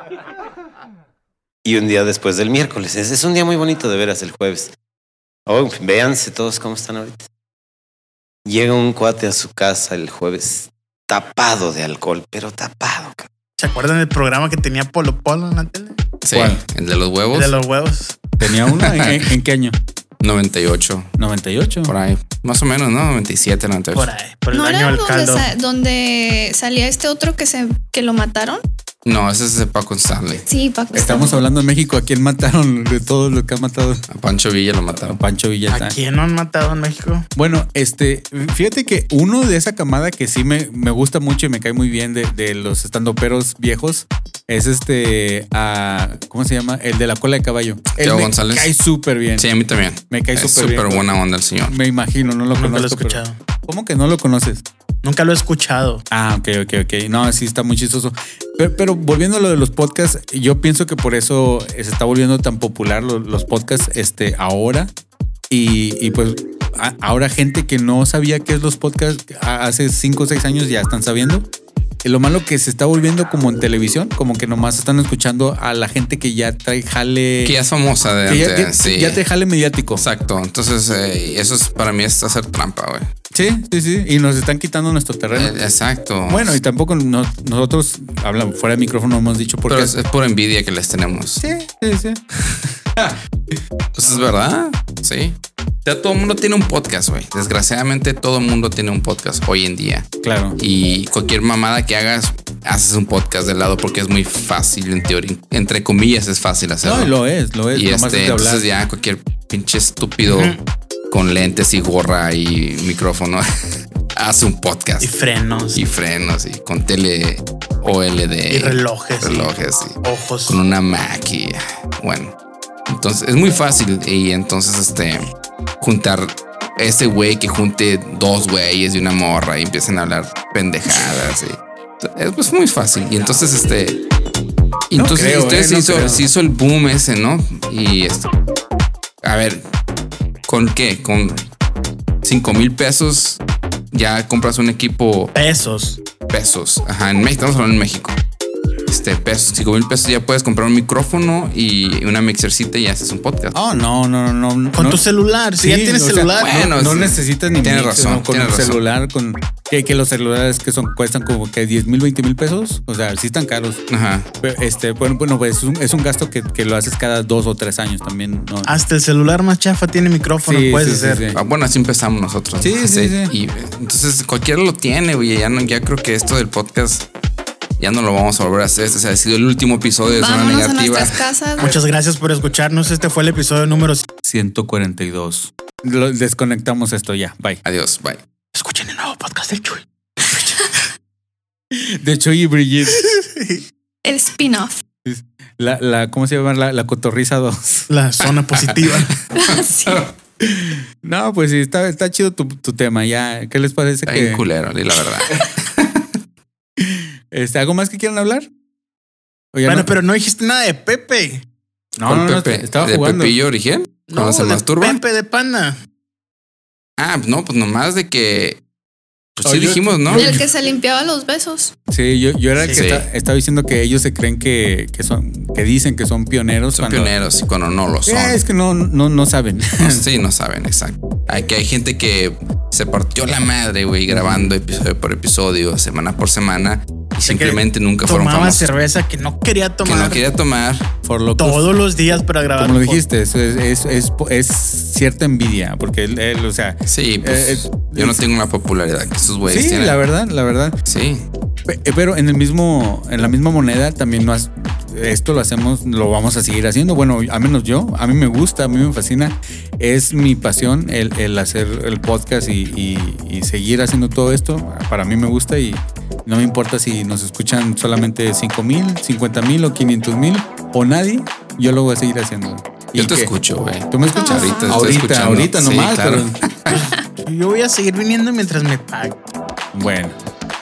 Y un día después del miércoles. Es, es un día muy bonito de veras el jueves. Oh, véanse todos cómo están ahorita. Llega un cuate a su casa el jueves tapado de alcohol, pero tapado. cabrón. ¿Se acuerdan del programa que tenía Polo Polo en la tele? Sí. ¿Cuál? El de los El huevos. de los huevos. Tenía uno. ¿En, en- en qué año? 98. 98. Por ahí. Más o menos, ¿no? 97, 98. Por ahí. Por el ¿No año era del donde, caldo. sa- donde salía este otro que se que lo mataron? No, ese es de Paco Stanley. Sí, Paco. Estamos hablando de México. ¿A quién mataron de todo lo que han matado? A Pancho Villa lo A mataron. Pancho Villa. ¿A quién no han matado en México? Bueno, este, fíjate que uno de esa camada que sí me, me gusta mucho y me cae muy bien de, de los estandoperos viejos es este, ah, ¿cómo se llama? El de la cola de caballo. Él Teo me González. cae súper bien. Sí, a mí también. Me cae Es súper bien. súper buena onda el señor. Me imagino, no lo Nunca conozco. lo he pero- escuchado. ¿Cómo que no lo conoces? Nunca lo he escuchado. Ah, ok, ok, ok. No, sí está muy chistoso. Pero, pero volviendo a lo de los podcasts, yo pienso que por eso se está volviendo tan popular lo- los, podcasts este, ahora. Y, y pues a- ahora gente que no sabía qué es los podcasts a- hace 5 o 6 años ya están sabiendo. Y lo malo que se está volviendo como en televisión, como que nomás están escuchando a la gente que ya trae jale. Que ya es famosa de que ya, antes, ya- sí. ya trae jale mediático. Exacto. Entonces, eh, eso es, para mí es hacer trampa, güey. Sí, sí, sí. Y nos están quitando nuestro terreno. Eh, Exacto. bueno, y tampoco no- nosotros, hablamos fuera de micrófono, hemos dicho porque Pero es, es pura envidia que les tenemos. Sí, sí, sí. Pues es verdad. Sí. Ya todo el mundo tiene un podcast, güey. Desgraciadamente, todo el mundo tiene un podcast hoy en día. Claro. Y cualquier mamada que hagas, haces un podcast de lado porque es muy fácil, en teoría. Entre comillas, es fácil hacerlo. No, lo es, lo es. y nomás este, es de hablar. entonces ya cualquier pinche estúpido con lentes y gorra y micrófono hace un podcast. Y frenos. y frenos y con tele OLD. Y relojes. Relojes y Ojos. Pues con una Mac y bueno. Entonces es muy fácil y entonces este juntar ese güey que junte dos güeyes de una morra y empiecen a hablar pendejadas y es pues muy fácil y entonces este y No entonces, creo, entonces eh, se, no hizo, creo. se hizo el boom ese, ¿no? Y este, a ver, ¿con qué? Con cinco mil pesos ya compras un equipo Pesos. pesos. Ajá, en México, estamos hablando en México. Este, pesos, 5 mil pesos ya puedes comprar un micrófono y una mixercita y haces un podcast. Oh, no, no, no, no. Con no. tu celular. Si ya Sí, tienes o sea, celular. bueno, no, no sí. necesitas ni Tienes mixer, razón, ¿no? Con tienes un razón. celular, con Que, que los celulares que son cuestan como que 10 mil, 20 mil pesos. O sea, sí están caros. Ajá. Pero, Este, bueno, bueno, pues es un, es un gasto que, que lo haces cada dos o tres años también. ¿no? Hasta el celular más chafa tiene micrófono, Sí, puedes sí, sí, hacer. sí. Ah, Bueno, así empezamos nosotros. Sí, sí, Así, sí. Y eh, entonces cualquiera lo tiene, güey. Ya, no, ya creo que esto del podcast ya no lo vamos a volver a hacer. Este ha sido el último episodio de Zona Vámonos a Negativa. nuestras casas. Muchas gracias por escucharnos. Este fue el episodio número 142. Lo- desconectamos esto ya. Bye. Adiós, bye. Escuchen el nuevo podcast del Chuy. De hecho, y Brigitte, El spin-off. la, la, ¿cómo se llama? La, la cotorriza 2. La zona positiva. Sí. No, pues sí, está, está chido tu, tu tema. Ya, ¿qué les parece? Está bien Que, culero, di la verdad. este, ¿Algo más que quieran hablar? O ya bueno, no? pero no dijiste nada de Pepe. no, Con no, no, Pepe, estaba de jugando. Pepillo Origen. Cuando se de masturba. Pepe de pana. Ah, no, pues nomás de que. Pues Oh, sí yo- dijimos, ¿no? El que se limpiaba los besos. Sí, yo, yo era el que Sí. esta- estaba diciendo que ellos se creen que, que son, que dicen que son pioneros. Son cuando- pioneros y cuando no lo son. Eh, es que no, no, no saben. Pues Sí, no saben, exacto. Hay que hay gente que se partió la madre, güey, grabando episodio por episodio, semana por semana. y simplemente nunca fueron Tomaba famosos. cerveza que no quería Que tomar no quería tomar. Por lo todos los días para grabar. Como lo el podcast. dijiste, eso es, es, es, es cierta envidia, porque él, él, o sea, Sí, pues Eh, eh, yo no tengo eh. la popularidad que esos güeyes sí, tienen. la verdad, la verdad. Sí, Pe- eh, Pero en el mismo, en la misma moneda también no has- esto lo hacemos, lo vamos a seguir haciendo. Bueno, a menos yo, a mí me gusta, a mí me fascina, es mi pasión el, el hacer el podcast y, y- y seguir haciendo todo esto. Para mí me gusta y no me importa si nos escuchan solamente 5 mil, 50 mil o 500 mil o nadie, yo lo voy a seguir haciendo. yo te que- escucho, güey. ¿Tú me escuchas? Ahorita te estoy ahorita, escuchando. ahorita Sí, nomás. claro. pero- Yo voy a seguir viniendo mientras me pague. bueno,